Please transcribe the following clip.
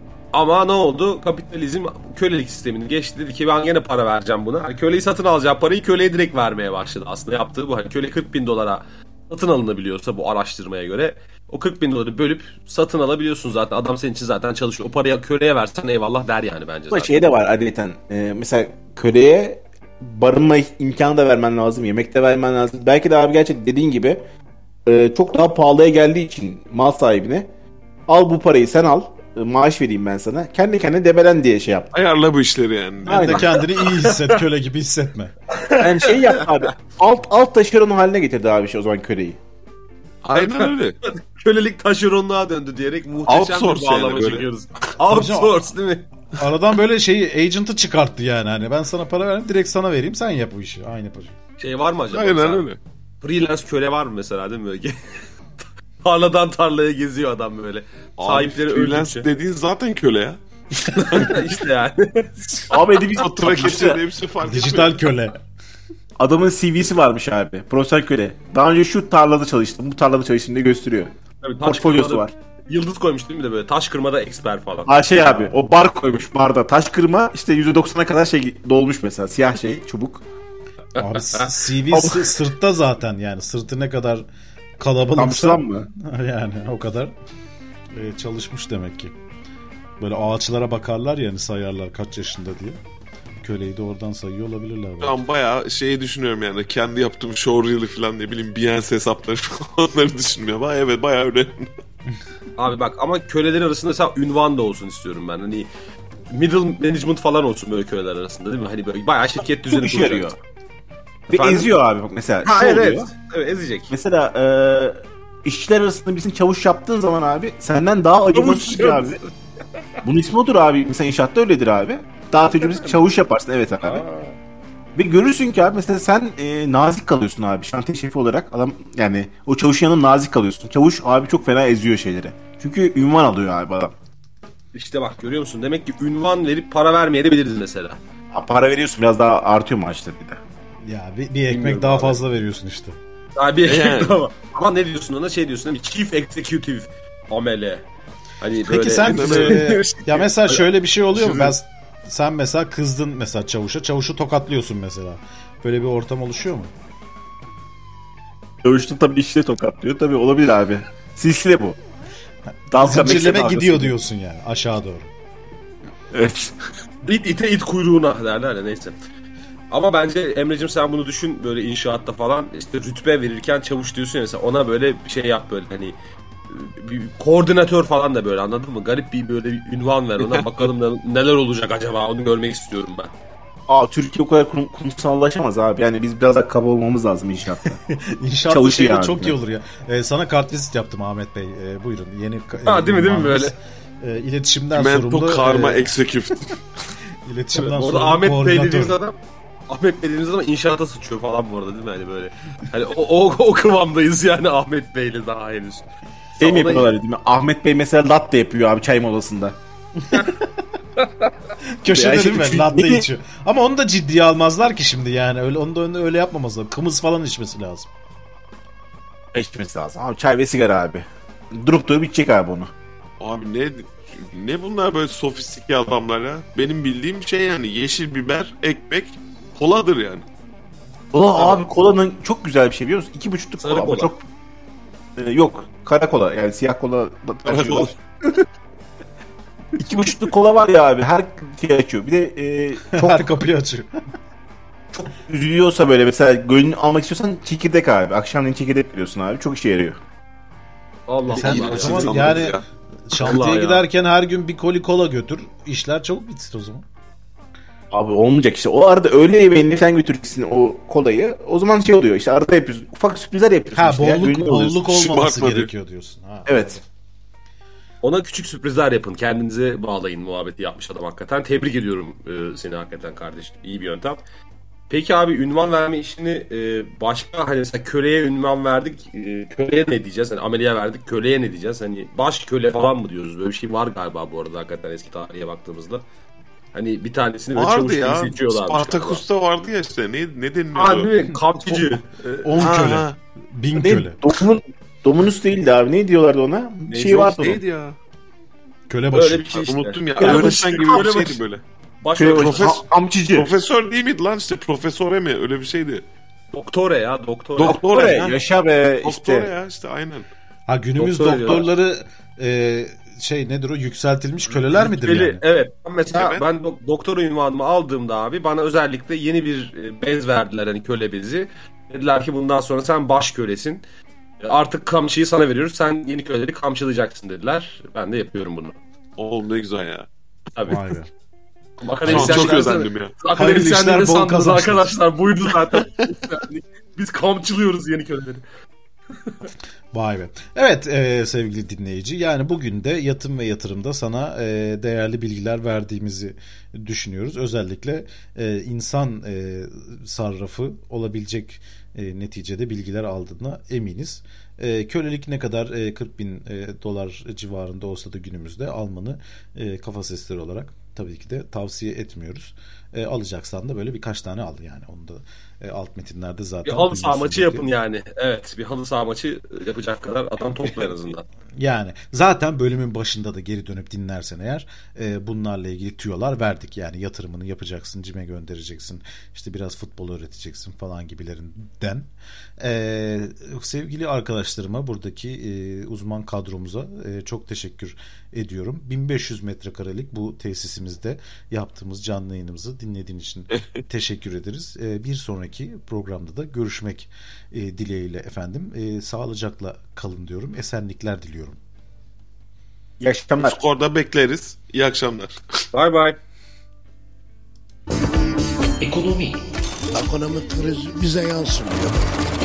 Ama ne oldu? Kapitalizm kölelik sistemini geçti. Dedi ki ben gene para vereceğim buna. Hani köleyi satın alacağı parayı köleye direkt vermeye başladı aslında. Yaptığı bu. Hani köle 40 bin dolara satın alınabiliyorsa bu araştırmaya göre o 40 bin doları bölüp satın alabiliyorsun zaten. Adam senin için zaten çalışıyor. O parayı köleye versen eyvallah der yani bence Ama zaten. şey de var adeten. Ee, mesela köleye barınma imkanı da vermen lazım. Yemek de vermen lazım. Belki de abi gerçek dediğin gibi e, çok daha pahalıya geldiği için mal sahibine al bu parayı sen al. e, Maaş vereyim ben sana. Kendi kendine debelen diye şey yaptı. Ayarla bu işleri yani. Hem de Aynen. kendini iyi hisset, köle gibi hissetme. Yani şey yap abi. Alt alt taşeron haline getirdi abi şey o zaman köleyi. Aynen öyle. kölelik taşeronluğa döndü diyerek muhteşem Outsource bir bağlama yani böyle. çekiyoruz. Outsource değil mi? Aradan böyle şeyi agent'ı çıkarttı yani hani ben sana para verdim direkt sana vereyim sen yap bu işi. Aynı proje. Şey var mı acaba? Aynen Mesela öyle. Freelance köle var mı mesela değil mi böyle? Tarladan tarlaya geziyor adam böyle. Sahipleri Abi, freelance öldükçe. dediğin zaten köle ya. işte yani. Abi edip O trak ediyor hepsi şey fark etmiyor. Dijital köle. Adamın CV'si varmış abi. Profesyonel köle. Daha önce şu tarlada çalıştım, bu tarlada çalıştım diye gösteriyor. Tabii taş Portfolyosu kırmada var. Yıldız koymuş değil mi de böyle taş kırmada expert falan. Ha şey abi, o bar koymuş barda. Taş kırma işte %90'a kadar şey dolmuş mesela. Siyah şey, çubuk. Abi s- CV sı- sırtta zaten yani sırtı ne kadar kalabalıksa Kamçılan mı? yani o kadar e, çalışmış demek ki. Böyle ağaçlara bakarlar yani sayarlar kaç yaşında diye. Köleyi de oradan sayıyor olabilirler. belki. Şu an bayağı şeyi düşünüyorum yani kendi yaptığım showreel'i falan ne bileyim Beyoncé hesapları falan onları düşünmüyorum. Ha evet bayağı öyle. Abi bak ama kölelerin arasında mesela ünvan da olsun istiyorum ben. Hani middle management falan olsun böyle köleler arasında değil mi? Hani böyle bayağı şirket Çok düzeni işe yarıyor. kuracak. Ve Efendim? eziyor abi bak mesela. Ha Şu evet, oluyor. evet. Evet ezecek. Mesela e, işçiler arasında birisini çavuş yaptığın zaman abi senden daha acımasız bir abi. Bunun ismi odur abi. Mesela inşaatta öyledir abi. Daha tecrübesiz çavuş yaparsın evet abi. Ve görürsün ki abi mesela sen e, nazik kalıyorsun abi şantiye şefi olarak. Adam yani o çavuşun yanında nazik kalıyorsun. Çavuş abi çok fena eziyor şeyleri. Çünkü ünvan alıyor abi adam. İşte bak görüyor musun? Demek ki ünvan verip para vermeyebiliriz mesela. Ha, para veriyorsun biraz daha artıyor maaşları bir de. Ya bir, bir ekmek Bilmiyorum daha abi. fazla veriyorsun işte. Daha bir ekip Yani. ama. Ama ne diyorsun ona? Şey diyorsun değil mi? Chief Executive amele. Hani böyle şey- Peki sen e, ya mesela şöyle bir şey oluyor mu? Sizin- Ben sen mesela kızdın mesela çavuşa, çavuşu tokatlıyorsun mesela. Böyle bir ortam oluşuyor mu? Çavuşta tabii işle tokatlıyor. Tabii olabilir abi. Silsile bu. Dalga Zincirleme Meksika gidiyor dalgası. diyorsun yani aşağı doğru. Evet. it ite it kuyruğuna derler ya neyse. Ama bence Emre'cim sen bunu düşün böyle inşaatta falan işte rütbe verirken çavuş diyorsun ya mesela ona böyle bir şey yap böyle hani bir koordinatör falan da böyle anladın mı? Garip bir böyle bir ünvan ver ona bakalım ne- neler olacak acaba onu görmek istiyorum ben. Aa Türkiye o kadar kurum, kurumsallaşamaz abi. Yani biz biraz daha kaba olmamız lazım inşaatta. İnşaat Çavuşu şeyi şey de yani. çok iyi olur ya. E, sana kartvizit yaptım Ahmet Bey. E, buyurun yeni ka- Ha, e, değil mi, değil mi muhandis. E, iletişimden sorumlu. Mental Karma e, Executive. iletişimden sorumlu Orada Ahmet Bey koordinatör. dediğimiz adam Ahmet Bey dediğimiz adam inşaata sıçıyor falan bu arada değil mi? Hani böyle. Hani o, o, o kıvamdayız yani Ahmet Bey'le daha henüz. şey Ona- mi yapıyorlar değil mi? Ahmet Bey mesela latte yapıyor abi çay molasında. Köşede Ya değil mi? şimdi- Latte içiyor. Ama onu da ciddiye almazlar ki şimdi yani. Öyle, onu da öyle- öyle yapmaması lazım. Kımız falan içmesi lazım. İçmesi lazım. Abi çay ve sigara abi. Durup durup içecek abi onu. Abi ne ne bunlar böyle sofistike adamlar ya? Benim bildiğim şey yani yeşil biber, ekmek, Koladır yani. Kola abi kolanın çok güzel bir şey biliyor musun? İki buçukluk Sarı kola, ama kola. çok... Ee, yok kara kola yani siyah kola. şey kola. İki buçukluk kola var ya abi her şey açıyor. Bir de e, çok Her kapıyı açıyor. üzülüyorsa böyle mesela gönlünü almak istiyorsan çekirdek abi. Akşamleyin çekirdek biliyorsun abi çok işe yarıyor. Allah E Sen- Allah. o Hiç zaman insanlık yani- ya. Allah Şantiye ya. giderken her gün bir koli kola götür. İşler çabuk bitsin o zaman. Abi olmayacak işte. O arada öğle yemeğini sen götüreceksin o kolayı. O zaman şey oluyor işte arada yapıyorsun. Ufak sürprizler yapıyorsun. Ha işte ya, bolluk, gönlünü alıyorsun. bolluk olmaması Şımartma diyor. gerekiyor diyorsun. Ha. Evet. Ona küçük sürprizler yapın. Kendinize bağlayın muhabbeti yapmış adam hakikaten. Tebrik ediyorum e, seni hakikaten kardeşim. İyi bir yöntem. Peki abi ünvan verme işini e, başka hani mesela köleye ünvan verdik. e, köleye ne diyeceğiz? Hani ameliye verdik. Köleye ne diyeceğiz? Hani baş köle falan mı diyoruz? Böyle bir şey var galiba bu arada hakikaten eski tarihe baktığımızda. Hani bir tanesini böyle çavuş Vardı gibi ya. seçiyorlarmış galiba. Spartaküs'te vardı ya işte. Ne, ne deniliyordu? Abi değil mi? Kampçıcı. 10 Ha, köle. ha. 1000 Ne? köle. Domun, Dominus değildi abi. Ne diyorlardı ona? Bir şey Yok, vardı onun. Neydi ya? Köle başı. Böyle bir şey işte. Unuttum ya. Ya, Öğretmen gibi böyle bir bak- şeydi böyle. Baş Şey, köle. Profes- ha- amçici. Profesör değil miydi lan işte? Profesöre mi? Öyle bir şeydi. Doktore ya doktore. Dok- Doktor Doktora ya. ya. Yaşa be Doktora işte. ya işte aynen. Ha günümüz Doktor diyorlar. doktorları e, şey nedir o yükseltilmiş köleler midir Belli, yani? Evet. Ben Mesela Evet. ben do- doktor ünvanımı aldığımda abi bana özellikle yeni bir e, bez verdiler hani köle bezi. Dediler ki bundan sonra sen baş kölesin. E, Artık kamçıyı sana veriyoruz. Sen yeni köleleri kamçılayacaksın dediler. Ben de yapıyorum bunu. Oğlum ne güzel ya. Tabii. Vay be. Şu an Akademisyenler çok özendim ya. Hayırlı işler, Akademisyenler bol ne sandınız kazançlar. arkadaşlar? Buydu zaten. Biz kamçılıyoruz yeni köleleri. Vay be. Evet e, sevgili dinleyici yani bugün de yatım ve yatırımda sana e, değerli bilgiler verdiğimizi düşünüyoruz. Özellikle e, insan e, sarrafı olabilecek e, neticede bilgiler aldığına eminiz. E, kölelik ne kadar e, 40 bin e, dolar civarında olsa da günümüzde almanı e, kafa sesleri olarak tabii ki de tavsiye etmiyoruz. E, alacaksan da böyle birkaç tane al yani onu da e, alt metinlerde Bir zaten. halı saha duyuyorsun maçı diye. yapın yani. Evet. Bir halı saha maçı yapacak kadar adam topla en azından. Yani zaten bölümün başında da geri dönüp dinlersen eğer e, bunlarla ilgili tüyolar verdik. Yani yatırımını yapacaksın, cime göndereceksin, işte biraz futbol öğreteceksin falan gibilerinden. E, sevgili arkadaşlarıma buradaki e, uzman kadromuza e, çok teşekkür ediyorum. 1500 metrekarelik bu tesisimizde yaptığımız canlı yayınımızı dinlediğin için teşekkür ederiz. E, bir sonraki programda da görüşmek e, dileğiyle efendim. E, sağlıcakla kalın diyorum. Esenlikler diliyorum. İyi akşamlar. Skorda bekleriz. İyi akşamlar. Bay bay. Ekonomi, Ekonomik kriz bize yansımıyor.